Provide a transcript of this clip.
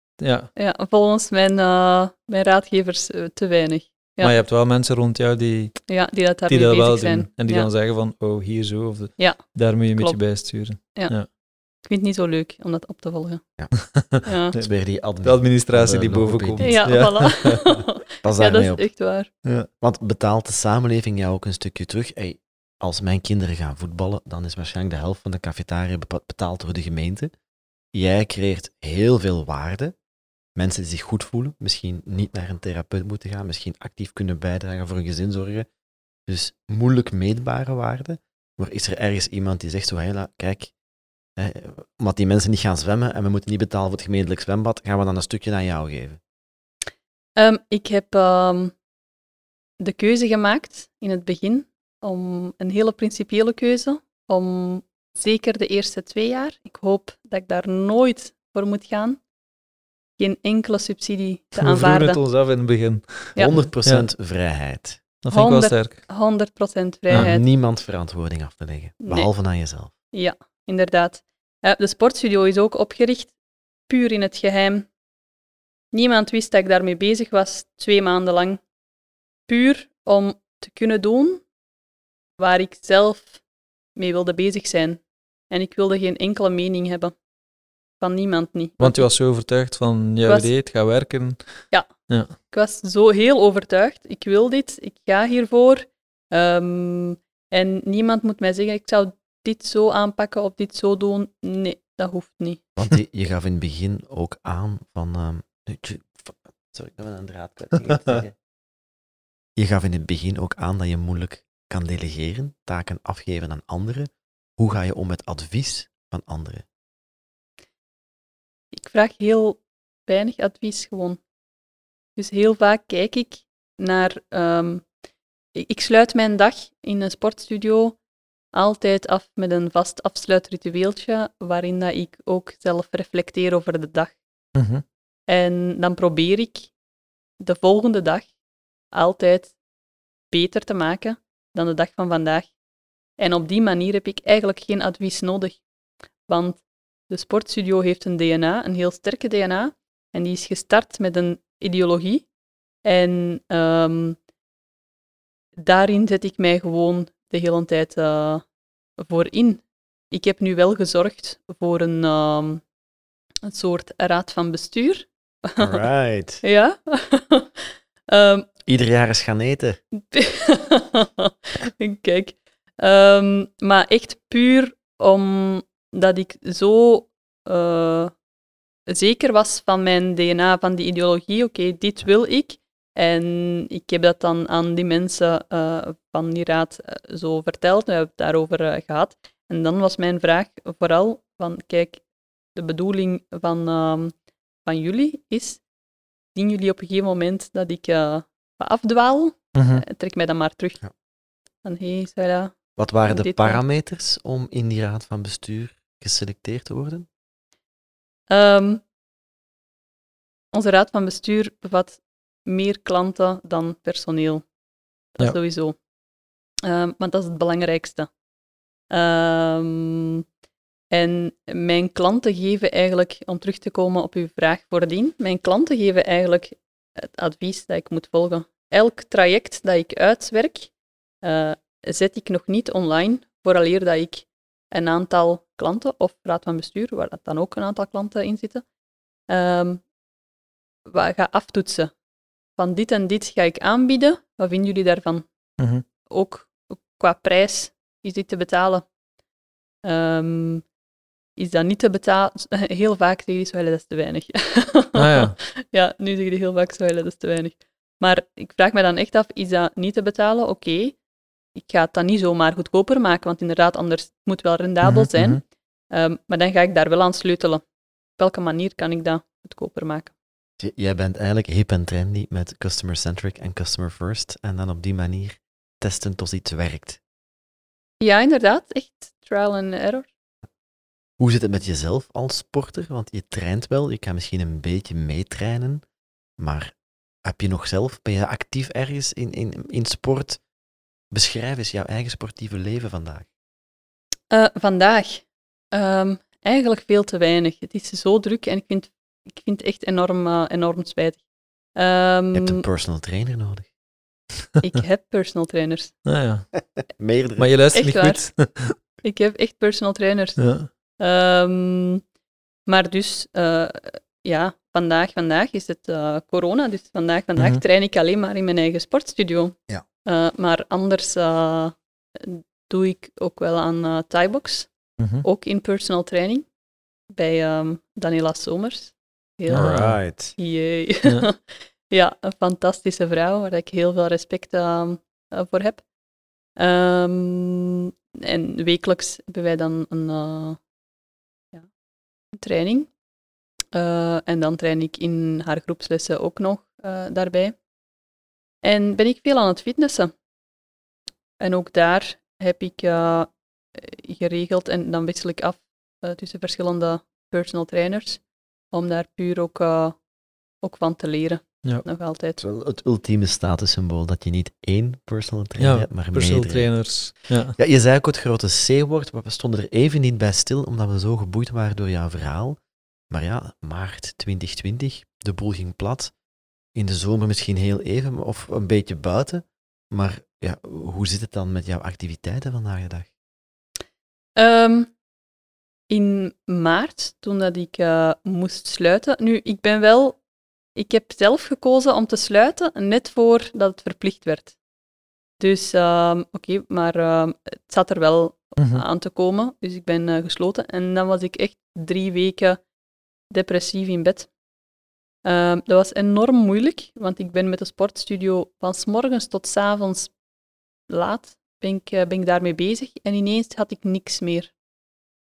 Ja, Ja, volgens mijn, eh, mijn raadgevers eh, te weinig. Ja. maar je hebt wel mensen rond jou die, Ja, die dat die dat wel doen. zijn. En die ja. dan zeggen van, oh, hier zo. Of de- Ja, daar moet je een beetje klopt. bijsturen. Ik vind het niet zo leuk om dat op te volgen. Ja. Ja, Dat is weer die admin. De administratie die boven komt. ja, voilà. Pas ja, dat is op. echt waar. Want betaalt de samenleving jou ook een stukje terug? Hey, als mijn kinderen gaan voetballen, dan is waarschijnlijk de helft van de cafetaria betaald door de gemeente. Jij creëert heel veel waarde. Mensen die zich goed voelen, misschien niet naar een therapeut moeten gaan, misschien actief kunnen bijdragen voor een gezin zorgen. Dus moeilijk meetbare waarde. Maar is er ergens iemand die zegt, zo, kijk, eh, omdat die mensen niet gaan zwemmen en we moeten niet betalen voor het gemeentelijk zwembad, gaan we dan een stukje aan jou geven. Ehm, ik heb ehm, de keuze gemaakt in het begin om een hele principiële keuze om zeker de eerste twee jaar, ik hoop dat ik daar nooit voor moet gaan, geen enkele subsidie te We vroegen aanvaarden. het ons af in het begin. Ja. 100% vrijheid. Dat vind ik wel 100 sterk. 100% Aan vrijheid. niemand verantwoording af te leggen, Nee. behalve aan jezelf. Ja, inderdaad. Eh, de sportstudio is ook opgericht puur in het geheim. Niemand wist dat ik daarmee bezig was, twee maanden lang. Puur om te kunnen doen waar ik zelf mee wilde bezig zijn. En ik wilde geen enkele mening hebben. Van niemand niet. Want je was zo overtuigd van jouw was- idee, het gaat werken. Ik was zo heel overtuigd. Ik wil dit, ik ga hiervoor. Ehm, en niemand moet mij zeggen, ik zou dit zo aanpakken of dit zo doen. Nee, dat hoeft niet. Want je, je gaf in het begin ook aan van... ehm, sorry, ik ben een draad kwijt. Je gaf in het begin ook aan dat je moeilijk kan delegeren, taken afgeven aan anderen. Hoe ga je om met advies van anderen? Ik vraag heel weinig advies gewoon. Dus heel vaak kijk ik naar. ehm, ik, ik sluit mijn dag in een sportstudio altijd af met een vast afsluitritueeltje, waarin dat ik ook zelf reflecteer over de dag. Mhm. En dan probeer ik de volgende dag altijd beter te maken dan de dag van vandaag. En op die manier heb ik eigenlijk geen advies nodig. Want de sportstudio heeft een DNA, een heel sterke DNA. En die is gestart met een ideologie. En ehm, daarin zet ik mij gewoon de hele tijd eh, voor in. Ik heb nu wel gezorgd voor een, ehm, een soort raad van bestuur. Right. Ja. Ehm, Ieder jaar eens gaan eten. Kijk. Maar echt puur omdat ik zo eh, zeker was van mijn DNA, van die ideologie. Oké, dit wil ik. En ik heb dat dan aan die mensen eh, van die raad eh, zo verteld. We hebben het daarover eh, gehad. En dan was mijn vraag vooral van, kijk, de bedoeling van, ehm, van jullie is, zien jullie op een gegeven moment dat ik wat afdwaal? Mhm. Trek mij dan maar terug. Ja. Van, hey, Sarah. Wat waren de parameters om in die raad van bestuur geselecteerd te worden? Ehm, onze raad van bestuur bevat meer klanten dan personeel. Dat Ja. sowieso. Ehm, want dat is het belangrijkste. Ehm, en mijn klanten geven eigenlijk, om terug te komen op uw vraag voordien, mijn klanten geven eigenlijk het advies dat ik moet volgen. Elk traject dat ik uitwerk, eh, zet ik nog niet online, vooraleer dat ik een aantal klanten, of raad van bestuur, waar dat dan ook een aantal klanten in zitten, ehm, wa- ga aftoetsen. Van dit en dit ga ik aanbieden, wat vinden jullie daarvan? Mhm. Ook qua prijs, is dit te betalen? Ehm, is dat niet te betalen? Heel vaak zeg je zo, dat is te weinig. Ah ja. ja, nu zeg je heel vaak zo, dat is te weinig. Maar ik vraag me dan echt af, is dat niet te betalen? Oké, ik ga het dan niet zomaar goedkoper maken, want inderdaad, anders het moet wel rendabel Mhm, zijn. Ehm, maar dan ga ik daar wel aan sleutelen. Op welke manier kan ik dat goedkoper maken? Jij bent eigenlijk hip en trendy met customer-centric en customer first. En dan op die manier testen tot iets werkt. Ja, inderdaad, echt trial and error. Hoe zit het met jezelf als sporter? Want je traint wel, je kan misschien een beetje meetrainen. Maar heb je nog zelf, ben je actief ergens in, in, in sport? Beschrijf eens jouw eigen sportieve leven vandaag. Eh, vandaag, ehm, eigenlijk veel te weinig. Het is zo druk en ik vind, ik vind het echt enorm, eh, enorm spijtig. Ehm, Je hebt een personal trainer nodig. ik heb personal trainers. Ah ja. Meerdere. Maar je luistert Echt niet waar? goed. Ik heb echt personal trainers. ja. Ehm, maar dus, eh, ja, vandaag, vandaag is het eh, corona, dus vandaag, vandaag Mhm. train ik alleen maar in mijn eigen sportstudio. Ja. Eh, maar anders eh, doe ik ook wel aan eh Thaibox, Mhm. ook in personal training, bij ehm, Daniela Somers. Heel. Alright. Jee. Ja. Ja. een fantastische vrouw waar ik heel veel respect ehm, eh, voor heb. Ehm, en wekelijks hebben wij dan een, eh, ja, een training. Eh, en dan train ik in haar groepslessen ook nog eh, daarbij. En ben ik veel aan het fitnessen. En ook daar heb ik eh, geregeld, en dan wissel ik af eh, tussen verschillende personal trainers, om daar puur ook, eh, ook van te leren. Nog Het altijd. wel het ultieme statussymbool, dat je niet één personal trainer Ja, hebt, maar personal meerdere. trainers. Ja. Ja, je zei ook het grote C-woord, maar we stonden er even niet bij stil, omdat we zo geboeid waren door jouw verhaal. Maar ja, maart 2020, de boel ging plat. In de zomer misschien heel even, of een beetje buiten. Maar ja, hoe zit het dan met jouw activiteiten vandaag de dag? Ehm, in maart, toen dat ik eh, moest sluiten. Nu, ik ben wel... Ik heb zelf gekozen om te sluiten, net voordat het verplicht werd. Dus, ehm, oké, maar ehm, het zat er wel Mhm. aan te komen. Dus ik ben eh, gesloten. En dan was ik echt drie weken depressief in bed. Dat was enorm moeilijk, want ik ben met de sportstudio van s morgens tot s avonds laat ben ik, eh, ben ik daarmee bezig. En ineens had ik niks meer.